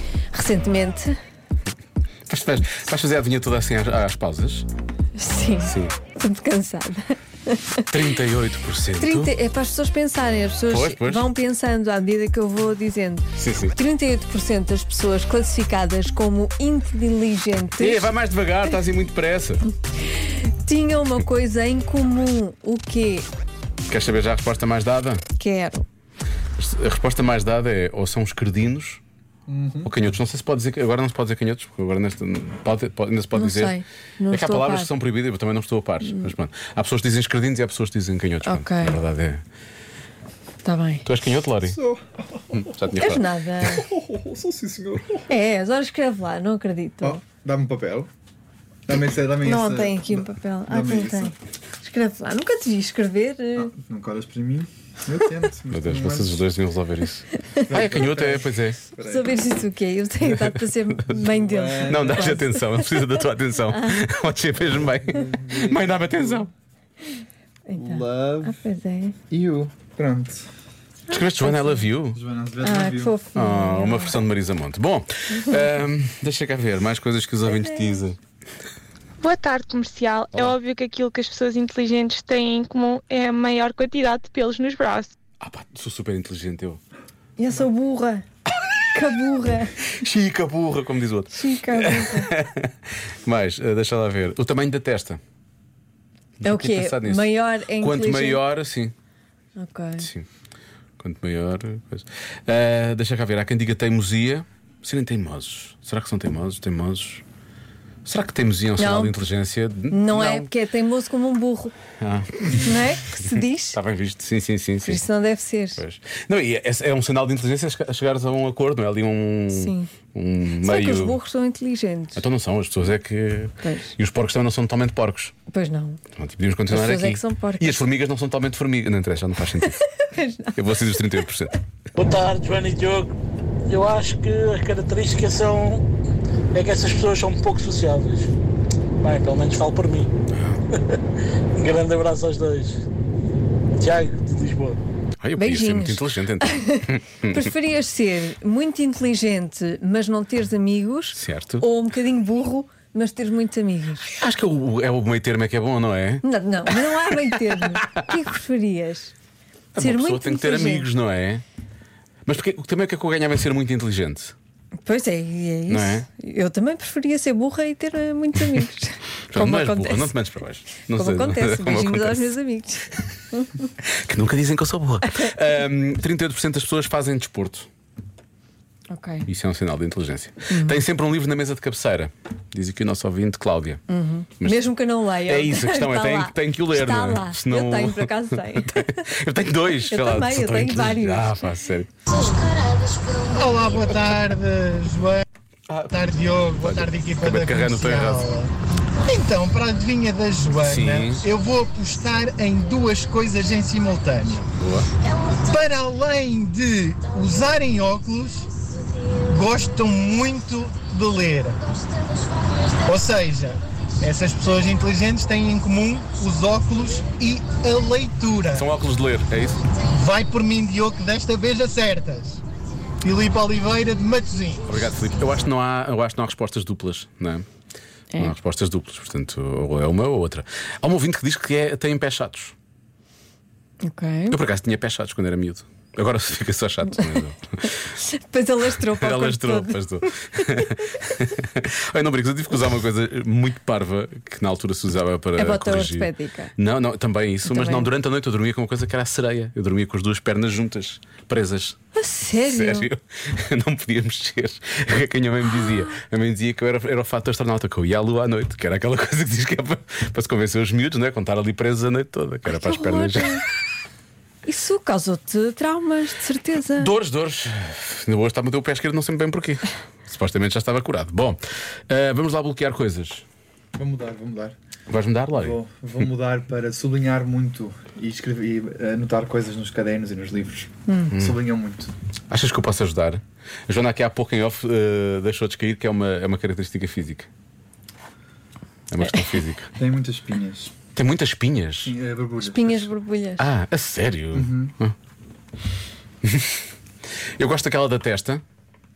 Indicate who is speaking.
Speaker 1: recentemente,
Speaker 2: Vais, vais- vais fazer a adivinha toda assim às, às pausas?
Speaker 1: sim,
Speaker 2: Sim.
Speaker 1: estou cansada.
Speaker 2: 38%.
Speaker 1: 30 é para as pessoas pensarem, as pessoas
Speaker 2: Pois, pois.
Speaker 1: vão pensando à medida que eu vou dizendo.
Speaker 2: Sim, sim.
Speaker 1: 38% das pessoas classificadas como inteligentes
Speaker 2: Ei, vai mais devagar, estás aí muito depressa.
Speaker 1: tinham uma coisa em comum. O quê?
Speaker 2: Queres saber já a resposta mais dada?
Speaker 1: Quero.
Speaker 2: A resposta mais dada é ou são os credinos
Speaker 1: Uhum.
Speaker 2: ou canhotos. Não sei se pode dizer, agora não se pode dizer canhotos, porque agora nesta, pode, pode- ainda se pode
Speaker 1: Não
Speaker 2: dizer.
Speaker 1: sei, não
Speaker 2: é que há
Speaker 1: estou
Speaker 2: palavras
Speaker 1: a par. Hum.
Speaker 2: que são proibidas, eu também não estou a par. Mas pronto, há pessoas que dizem escredinos e há pessoas que dizem canhotos. pronto.
Speaker 1: Ok.
Speaker 2: Na verdade é.
Speaker 1: Está Tá bem.
Speaker 2: Tu és canhoto, Lori? Sou. Hum, Já tinha
Speaker 1: És
Speaker 2: falado.
Speaker 1: nada.
Speaker 3: Oh, sou sim, senhor.
Speaker 1: É, agora escreve lá, não acredito.
Speaker 3: Oh, dá-me um papel. Dá-me esse, dá-me
Speaker 1: não
Speaker 3: esse-
Speaker 1: tem aqui um papel. Ah,
Speaker 3: dá-me
Speaker 1: não
Speaker 3: isso.
Speaker 1: tem. Escreve lá, nunca te vi escrever. eh,
Speaker 3: Ah, Nunca olhas para mim? Eu tento.
Speaker 2: Meu Deus, vocês os dois deviam resolver isso. Ah, é canhoto, é, pois é.
Speaker 1: Saberes isso o que é? Eu tenho idade para ser bem dele.
Speaker 2: Não, dás atenção, ele precisa da tua atenção.
Speaker 1: Ah.
Speaker 2: Ontem fez bem. Mãe, dá-me atenção.
Speaker 1: Então. Ah,
Speaker 3: Love
Speaker 1: pois é.
Speaker 3: you. Pronto.
Speaker 2: Escreveste Joana, ela viu.
Speaker 3: Joana Azevedo
Speaker 1: Ah,
Speaker 3: não
Speaker 1: que
Speaker 3: viu.
Speaker 1: fofinho.
Speaker 2: Oh, uma versão de Marisa Monte. Bom, ahm, deixa cá ver mais coisas que os ouvintes dizem.
Speaker 4: Boa tarde, comercial. É óbvio que aquilo que as pessoas inteligentes têm em comum é a maior quantidade de pelos nos braços.
Speaker 2: Ah, pá, sou super inteligente eu.
Speaker 1: E Eu sou burra. Caburra.
Speaker 2: Chica burra, como diz o outro.
Speaker 1: Chica burra.
Speaker 2: Mais, ah, deixa lá ver. O tamanho da testa.
Speaker 1: É o
Speaker 2: Nunca tinha
Speaker 1: quê?
Speaker 2: pensado nisso.
Speaker 1: Maior é
Speaker 2: Quanto
Speaker 1: inteligente?
Speaker 2: maior, sim.
Speaker 1: Ok.
Speaker 2: sim. Quanto maior. Coisa. Ah, deixa cá ver. Há quem diga teimosia. Serem teimosos. Será que são teimosos? Teimosos? Será que teimosia é um sinal
Speaker 1: Não.
Speaker 2: de inteligência?
Speaker 1: Não, é porque é teimoso como um burro.
Speaker 2: Ah.
Speaker 1: Não é? Que se diz.
Speaker 2: Está bem visto, sim, sim, sim.
Speaker 1: Por
Speaker 2: sim.
Speaker 1: isso não deve ser.
Speaker 2: Tá. Pois. Não, e é, é um sinal de inteligência a chegares a um acordo, não é ali um,
Speaker 1: Sim.
Speaker 2: um
Speaker 1: Será
Speaker 2: meio.
Speaker 1: que os burros são inteligentes?
Speaker 2: Então não são, as pessoas é que.
Speaker 1: Pois.
Speaker 2: E os porcos também não são totalmente porcos.
Speaker 1: Pois não.
Speaker 2: Pronto, e podíamos continuar
Speaker 1: As pessoas
Speaker 2: aqui.
Speaker 1: é que são porcas.
Speaker 2: E as formigas não são totalmente formigas. Não interessa, já não faz sentido.
Speaker 1: Pois não.
Speaker 2: Eu vou ser dos 38%.
Speaker 5: Boa tarde, Joana e Diogo. Eu acho que a característica são é que essas pessoas são pouco sociáveis. Bem, pelo menos falo por mim. um grande abraço aos dois. Tiago, de Lisboa.
Speaker 2: Ai, eu podia ser
Speaker 1: Beijinhos.
Speaker 2: muito inteligente então.
Speaker 1: Preferias ser muito inteligente, mas não teres amigos?
Speaker 2: Certo.
Speaker 1: Ou um bocadinho burro, mas teres muitos amigos?
Speaker 2: Acho que o- é o meio termo é que é bom, não é?
Speaker 1: Não, não, mas não há bem termo. O que é que preferias?
Speaker 2: Uma pessoa tem que ter
Speaker 1: inteligente?
Speaker 2: amigos, não é? Mas porque, também o que é que eu ganhava em ser muito inteligente?
Speaker 1: Pois é, e é isso.
Speaker 2: Não é?
Speaker 1: Eu também preferia ser burra e ter eh, muitos amigos.
Speaker 2: não és burra, não te metes para baixo. Não
Speaker 1: Como
Speaker 2: sei, não-
Speaker 1: acontece,
Speaker 2: como
Speaker 1: beijinhos aos
Speaker 2: acontece.
Speaker 1: meus amigos.
Speaker 2: Que nunca dizem que eu sou burra. Ahm, 38% das pessoas fazem desporto.
Speaker 1: Ok.
Speaker 2: Isso é um sinal de inteligência.
Speaker 1: Uhum.
Speaker 2: Tem sempre um livro na mesa de cabeceira. Diz aqui o nosso ouvinte, Cláudia.
Speaker 1: Uhum.
Speaker 2: Mas-
Speaker 1: Mesmo que eu não leia.
Speaker 2: É isso, a questão é,
Speaker 1: Está
Speaker 2: tem-
Speaker 1: lá.
Speaker 2: tem que o ler,
Speaker 1: Está
Speaker 2: não é?
Speaker 1: lá.
Speaker 2: Senão-
Speaker 1: Eu tenho, por acaso tenho.
Speaker 2: eu tenho dois, sei lá,
Speaker 1: também,
Speaker 2: sou
Speaker 1: eu
Speaker 2: tão
Speaker 1: tenho
Speaker 2: inteligente.
Speaker 1: vários.
Speaker 2: Ah, pá, sério.
Speaker 6: Olá, boa tarde, Joana.
Speaker 2: Ah,
Speaker 6: Boa tarde, Diogo. Boa tarde, equipa
Speaker 2: acabei
Speaker 6: da
Speaker 2: de carregar no teu
Speaker 6: Comercial. Então, para a adivinha da Joana,
Speaker 2: Sim.
Speaker 6: eu vou apostar em duas coisas em simultâneo. Para além de usarem óculos, gostam muito de ler. Ou seja, essas pessoas inteligentes têm em comum os óculos e a leitura.
Speaker 2: São óculos de ler, é isso?
Speaker 6: Vai por mim, Diogo, que desta vez acertas. Filipe Oliveira de Matosinhos.
Speaker 2: Obrigado, Filipe. Eu acho que não há, eu acho que não há respostas duplas, não é? Não há respostas duplas, portanto, ou é uma ou outra. Há um ouvinte que diz que é, tem pés chatos.
Speaker 1: ok.
Speaker 2: Eu por acaso tinha pés chatos quando era miúdo. Agora fica só chato. é? Mas eu...
Speaker 1: Depois alastrou para o
Speaker 2: Ela
Speaker 1: corpo
Speaker 2: estrou,
Speaker 1: todo.
Speaker 2: pastor. Olha, não brincas, eu tive que usar uma coisa muito parva que na altura se usava para.
Speaker 1: A bota
Speaker 2: corrigir.
Speaker 1: ortopédica.
Speaker 2: Não, não, também isso, mas
Speaker 1: Também.
Speaker 2: não, durante a noite eu dormia com uma coisa que era a sereia. Eu dormia com as duas pernas juntas, presas.
Speaker 1: A sério?
Speaker 2: Sério? Não podia mexer. É Quem a mãe me dizia? A mãe dizia que eu era, era o fato astronauta, que eu ia à lua à noite, que era aquela coisa que diz que é para, para se convencer os miúdos, não é? Contar ali presos a noite toda, que era para as
Speaker 1: Que horror.
Speaker 2: pernas.
Speaker 1: Isso causou-te traumas, de certeza.
Speaker 2: Dores, dores. Ainda hoje está-me o teu pé esquerdo, não sei bem porquê. Supostamente já estava curado. Bom, ah, vamos lá bloquear coisas.
Speaker 3: Vou mudar, vou mudar.
Speaker 2: Vais mudar, Lória?
Speaker 3: Vou, vou mudar para sublinhar muito e, escrever, e anotar coisas nos cadernos e nos livros.
Speaker 1: Hum.
Speaker 2: Hum.
Speaker 3: Sublinham muito.
Speaker 2: Achas que eu posso ajudar? A Joana, aqui há pouco em off, eh, deixou descair que é uma, é uma característica física. É uma questão física.
Speaker 3: Tem muitas espinhas.
Speaker 2: Tem muitas espinhas.
Speaker 3: eh, borbulhas.
Speaker 1: Espinhas borbulhas.
Speaker 2: Ah, a sério? Ah. Eu gosto daquela da testa.